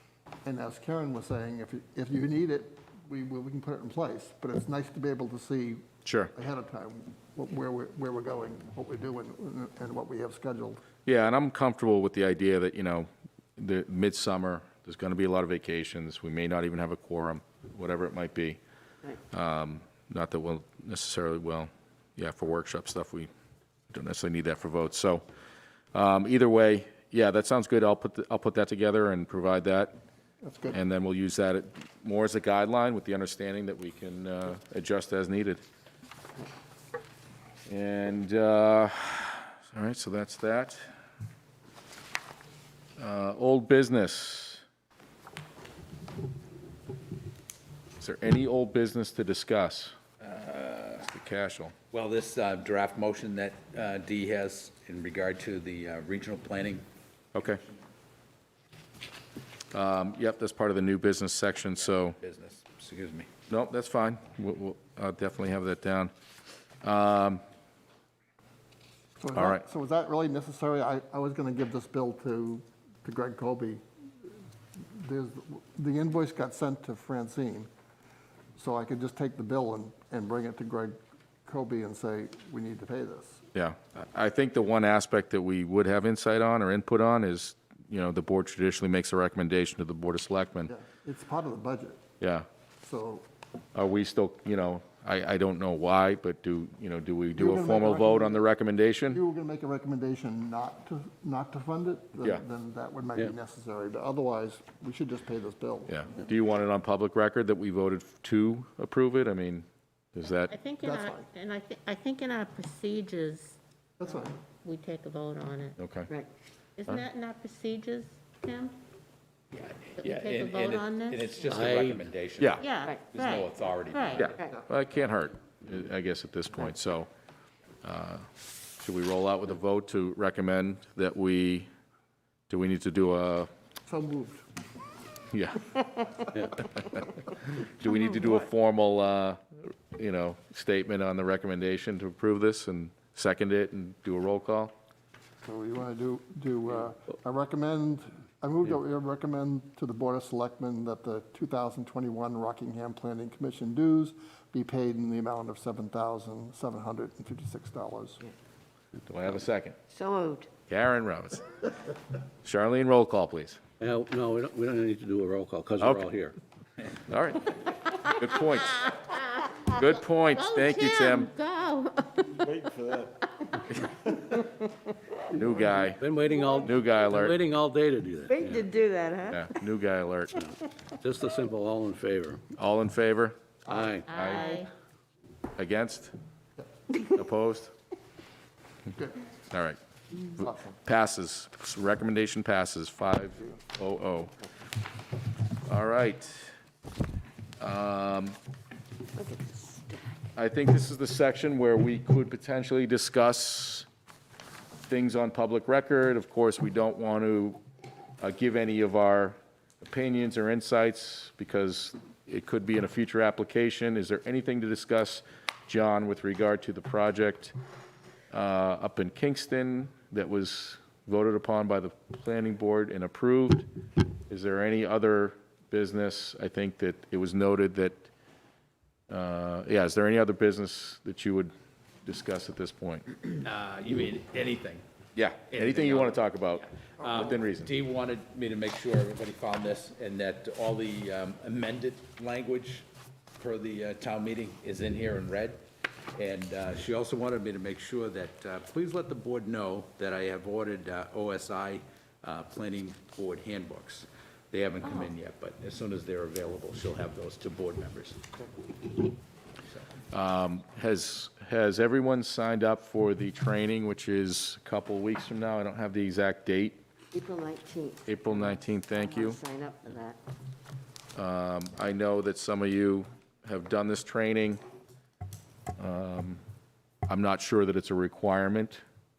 And as Karen was saying, if, you- if you need it, we, we we can put it in place, but it's nice to be able to see Sure. ahead of time what- where we're, where we're going, what we're doing, and what we have scheduled. Yeah, and I'm comfortable with the idea that, you know, the midsummer, there's going to be a lot of vacations. We may not even have a quorum, whatever it might be. Um, Not that we'll necessarily, well, yeah, for workshop stuff, we don't necessarily need that for votes. So um, either way, yeah, that sounds good. I'll put, the- I'll put that together and provide that. That's good. And then we'll use that more as a guideline with the understanding that we can uh, adjust as needed. And, uh, all right, so that's that. Uh, Old business. Is there any old business to discuss? Mr. Cashel? Well, this uh, draft motion that uh, Dee has in regard to the uh, regional planning, Okay. Um, Yep, that's part of the new business section, so. business, excuse me. Nope, that's fine. We'll, we'll I'll definitely have that down. So is All that- right. So is that really necessary? I, I was going to give this bill to, to Greg Colby. There's, the invoice got sent to Francine, so I could just take the bill and, and bring it to Greg Colby and say, we need to pay this. Yeah. I I think the one aspect that we would have insight on or input on is, you know, the board traditionally makes a recommendation to the Board of Selectmen. Yeah, It's part of the budget, Yeah. so. Are we still, you know, I, I don't know why, but do, you know, do we You were do gonna a make a formal vote on the If you recommendation? were going to make a recommendation not to, not to fund it, Yeah. then, then that would might be Yeah. necessary, but otherwise, we should just pay this bill. Yeah. Do you want it on public record that we voted to approve it? I mean, is I that, think in That's our, fine. and I think, I think in our procedures, That's fine. we take a vote on it. okay. Right. Isn't that in our procedures, Tim? That we Yeah, take a and- vote and it- on And this? it's just a recommendation. Yeah. Yeah, right. There's no authority. Right. Yeah. Well, it can't hurt, I- I guess, at this point. So uh, should we roll out with a vote to recommend that we, do we need to do a, So moved. yeah? Do we need to do a formal, uh, you know, statement on the recommendation to approve this and second it and do a roll call? So you want to do, do, uh, I recommend, I move that we recommend to the Board of Selectmen that the 2021 Rockingham Planning Commission dues be paid in the amount of $7,756. Do I have a second? So moved. Karen Roberts. Charlene, roll call, please. No, no, we don't, we don't need to do a roll call, because we're all Okay. here. All right. Good points. Good points. Thank you, Tim. Oh, Go. New guy. Been waiting all. New guy been alert. Waiting all day to do that. Great to do that, huh? Yeah, new guy alert. Just a simple all in favor. All in favor? Aye. Aye. Against? Opposed? Good. All right. Awesome. Passes. Recommendation passes, 500. All right. Um, I think this is the section where we could potentially discuss things on public record. Of course, we don't want to uh, give any of our opinions or insights because it could be in a future application. Is there anything to discuss, John, with regard to the project uh, up in Kingston that was voted upon by the planning board and approved? Is there any other business? I think that it was noted that, uh, yeah, is there any other business that you would discuss at this point? Uh, You mean anything? Yeah, anything Anything you want else? Um, to talk about, within reason. Dee wanted me to make sure everybody found this and that all the um, amended language for the uh, town meeting is in here in red. And uh, she also wanted me to make sure that, uh, please let the board know that I have ordered uh, OSI uh, Planning Board handbooks. They haven't come in yet, but as soon as they're available, she'll have those to board members. Has, has everyone signed up for the training, which is a couple weeks from now? I don't have the exact date. April 19th. April 19th, thank I'll you. Sign up for that. I know that some of you have done this training. Um, I'm not sure that it's a requirement.